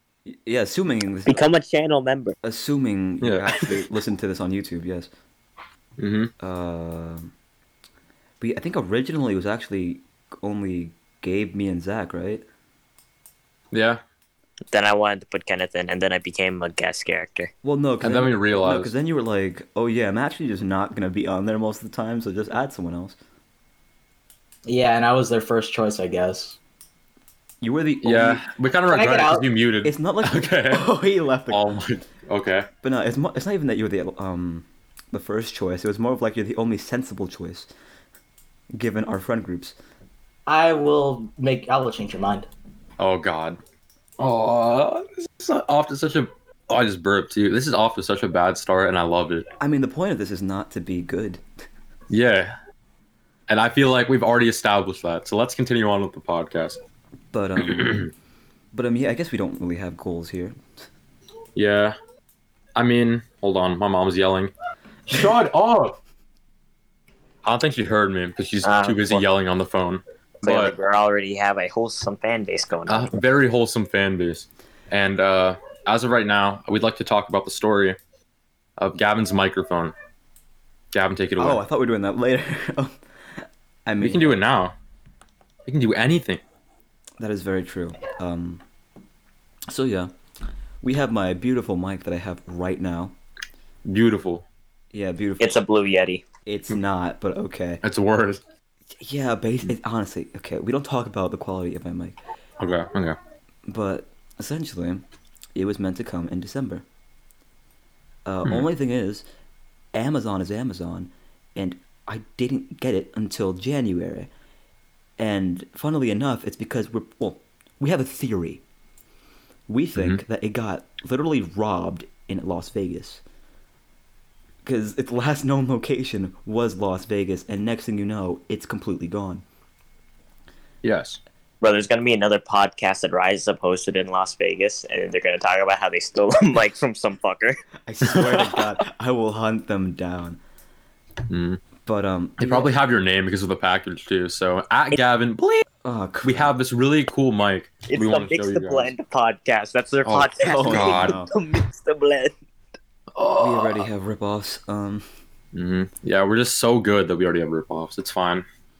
yeah, assuming this, become a channel member. assuming you Yeah. actually listen to this on YouTube. Yes. hmm Um, we I think originally it was actually only Gabe, me, and Zach, right? yeah, Then I wanted to put Kenneth in, and then I became a guest character. Well, no, 'cause and then we No, realized because then you were like, "Oh yeah, I'm actually just not gonna be on there most of the time, so just add someone else." Yeah, and I was their first choice, I guess. You were the yeah, we kind of Can I regret it get because out? you Only... It's muted. not like Okay. oh he left. The... Oh my. Okay. But no, it's mo- it's not even that you were the um the first choice. It was more of like you're the only sensible choice, given our friend groups. I will make. I will change your mind. Oh God. Oh, this is off to such a. Oh, I just burped too. This is off to such a bad start, and I love it. I mean, the point of this is not to be good. Yeah. And I feel like we've already established that. So let's continue on with the podcast. But um, but um, yeah, I guess we don't really have goals here. Yeah. I mean, hold on. My mom's yelling. Shut up. I don't think she heard me because she's Uh, too busy well- yelling on the phone. Clearly, But Uh-huh. we already have a wholesome fan base going on. a very wholesome fan base. And uh, as of right now, we'd like to talk about the story of Gavin's microphone. Gavin, take it away. Oh, I thought we were doing that later. Um, I mean, we can do it now. We can do anything. That is very true. Um, so yeah, we have my beautiful mic that I have right now. Beautiful. Yeah, beautiful. It's a blue yeti. It's not, but okay. That's worse. Yeah, base. It, honestly, okay. We don't talk about the quality of my mic, Okay. Okay. but essentially, it was meant to come in December. Uh, Only thing is, Amazon is Amazon, and I didn't get it until January. And funnily enough, it's because we're well, we have a theory. We think that it got literally robbed in Las Vegas. Because its last known location was Las Vegas, and next thing you know, it's completely gone. Yes. Bro, there's going to be another podcast that Rise Up hosted in Las Vegas, and they're going to talk about how they stole a mic from some fucker. I swear to God, I will hunt them down. Mm. But um, They probably have your name because of the package too. So at Gavin, bleep, oh, we crap. have this really cool mic. It's we the wanna show Mix you the guys. Blend podcast. That's their Oh, podcast. oh, name, God. the Mix the Blend. we already have ripoffs. Um, Mhm. Uh, Yeah, we're just so good that we already have ripoffs. It's fine.